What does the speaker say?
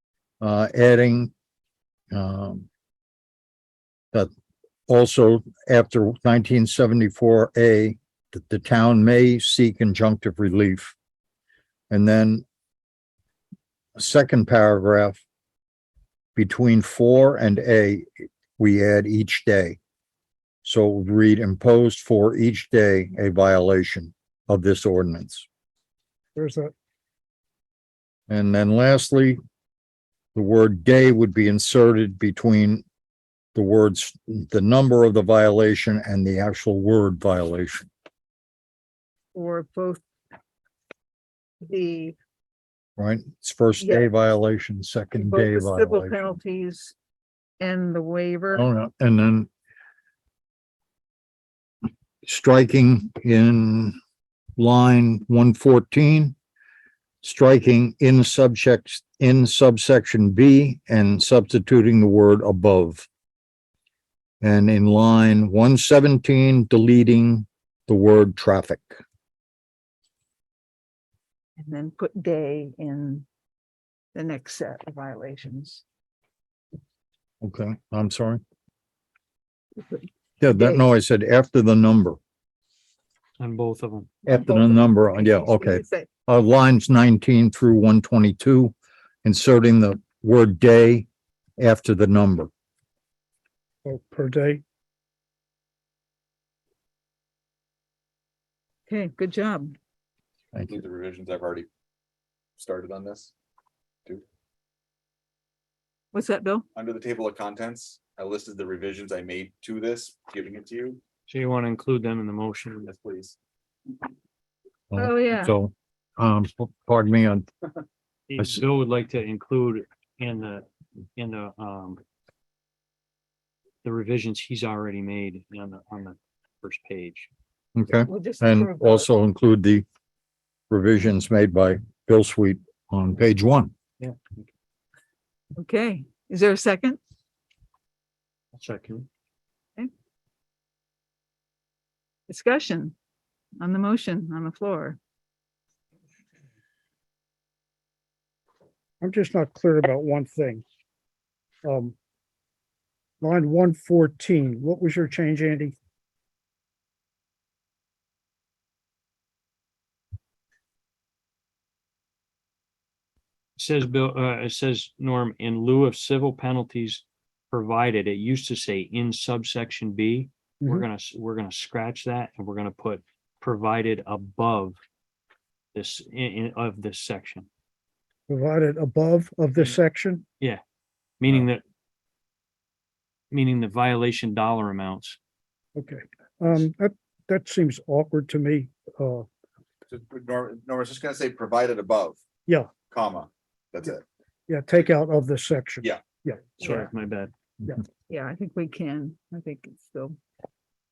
uh, adding, um, that also after nineteen seventy-four A, that the town may seek injunctive relief. And then second paragraph, between four and A, we add each day. So it would read imposed for each day a violation of this ordinance. There's a, And then lastly, the word day would be inserted between the words, the number of the violation and the actual word violation. Or both? The, Right? It's first day violation, second day both the civil violation. penalties and the waiver, Oh, no, And then striking in line one fourteen, striking in subjects, in subsection B and substituting the word above. And in line one seventeen, deleting the word traffic. and then put day in the next set of violations. Okay, I'm sorry. Yeah, that, no, I said after the number, on both of them. after the number, yeah, okay. uh, lines nineteen through one twenty-two, inserting the word day after the number. oh, per day, Okay, good job. Thank you. Include the revisions I've already started on this. What's that, Bill? Under the table of contents, I listed the revisions I made to this, giving it to you. So you want to include them in the motion. Yes, please. Oh, yeah. So, um, pardon me on, I see. Bill would like to include in the, in the, um, the revisions he's already made on the, on the first page. okay, We'll just and approve those. also include the revisions made by Bill Sweet on page one. Okay, is there a second? Second. Discussion on the motion on the floor. I'm just not clear about one thing. Um. Line one fourteen, what was your change, Andy? Says Bill, uh, it says, Norm, in lieu of civil penalties provided, it used to say in subsection B. We're Mhm. gonna, s- we're gonna scratch that and we're gonna put provided above this, in, in, of this section. Provided above of this section? Meaning that. Meaning the violation dollar amounts. Okay, um, that, that seems awkward to me. Uh, Just- Nor, Nor, it's just gonna say provided above. Yeah. Comma, that's it. yeah, take out of this section. Yeah. Yeah. Sorry, my bad. Yeah, I think we can. I think it's still.